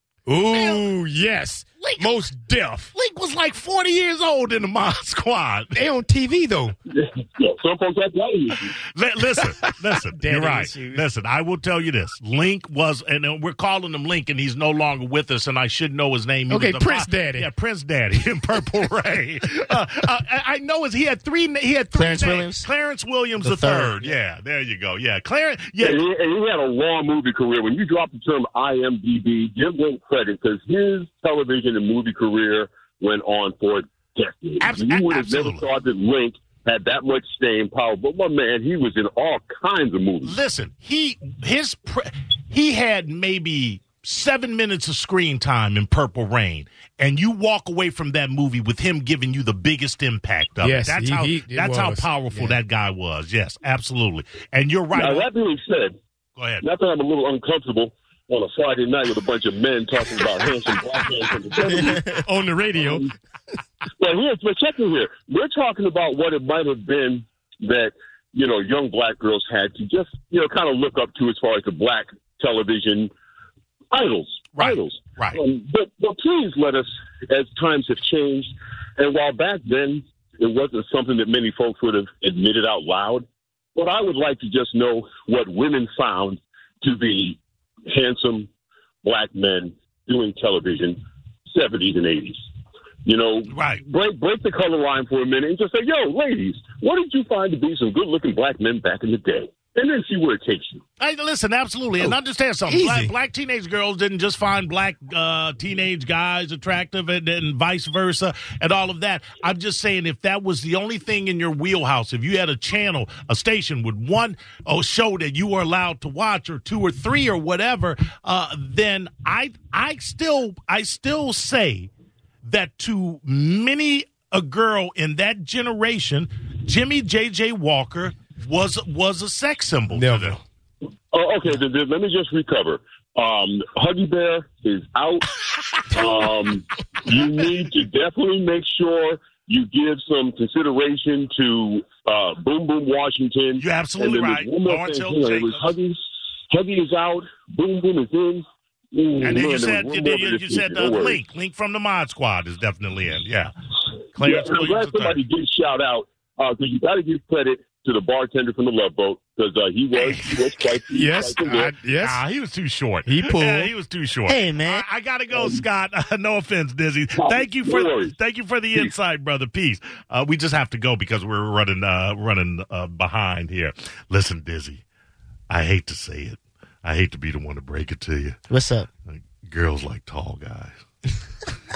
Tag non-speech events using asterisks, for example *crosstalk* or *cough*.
*laughs* Ooh, yes, Link- most deaf. Link was like forty years old in the mod *laughs* squad. They on TV though. Yeah, some folks have daddy issues. Li- *laughs* listen, listen. Daddy you're right. issues. Listen, I will tell you this. Link was, and uh, we're calling him Link, and he's no longer with us, and I should know his name. He Okay, was the Prince pop- Daddy. Yeah, Prince Daddy *laughs* in Purple Rain. uh, uh, I I know his. He had three. na- He had three Clarence names. Williams? Clarence Williams the, The third. third. Yeah, there you go. Yeah, Clarence. Yeah, Yeah, and he, and he had a long movie career. When you drop the term IMDb, give Link credit because his television and movie career went on for decades. Abs- you would have absolutely. never thought that Link had that much staying power, but my man, he was in all kinds of movies. listen. He his pre- he had maybe. Seven minutes of screen time in Purple Rain, and you walk away from that movie with him giving you the biggest impact of Yes, it. That's he- how he- it that's how was. powerful Yeah. that guy was. Yes, absolutely. And you're right. Now, that being said, Go ahead. not that I'm a little uncomfortable on a Friday night with a bunch of men talking about handsome black men from *laughs* the 70s, on the *laughs* radio. but here's, but check it here. We're talking about what it might have been that, you know, young black girls had to just, you know, kind of look up to as far as the black television idols. Right, Idols. right. Um, but, but please let us, as times have changed, And while back then it wasn't something that many folks would have admitted out loud, but I would like to just know what women found to be handsome black men doing television, 70s and 80s. You know, Right. break break the color line for a minute and just say, "Yo, ladies, what did you find to be some good-looking black men back in the day?" And then see where it takes you. Hey, listen, absolutely, and understand something. Black, black teenage girls didn't just find black uh, teenage guys attractive, and, and vice versa, and all of that. I'm just saying, if that was the only thing in your wheelhouse, if you had a channel, a station with one oh, show that you were allowed to watch, or two or three, or whatever, uh, then I, I still, I still say that to many a girl in that generation, Jimmy J.J. Walker was was a sex symbol. to Never. them. Oh, okay, then, then let me just recover. Um, Huggy Bear is *laughs* out. um, you need to definitely make sure you give some consideration to uh, Boom Boom Washington. You're absolutely and then right. there's One more Lawrence thing. Hill Hang on, it was Jacobs. Huggy. Huggy is out. Boom Boom is in. Ooh, And then man, you there said was you, one more you, for this you said season. uh, Don't worry. Link. Link from the Mod Squad is definitely in. Yeah, Yeah, Clarence and I'm Williams glad somebody III. did shout out because you got to give credit to the bartender from the Love Boat because uh, he was he was quite he was Yes, quite the I, yes. Nah, he was too short. *laughs* He pulled. Yeah, he was too short. Hey, man. I, I gotta go, Scott. *laughs* no offense, Dizzy. Oh, No, Thank you for no worries. thank you for the insight, brother. Peace. Uh, we just have to go because we're running uh, running uh, behind here. Listen, Dizzy, I hate to say it. I hate to be the one to break it to you. What's up? Like, girls like tall guys.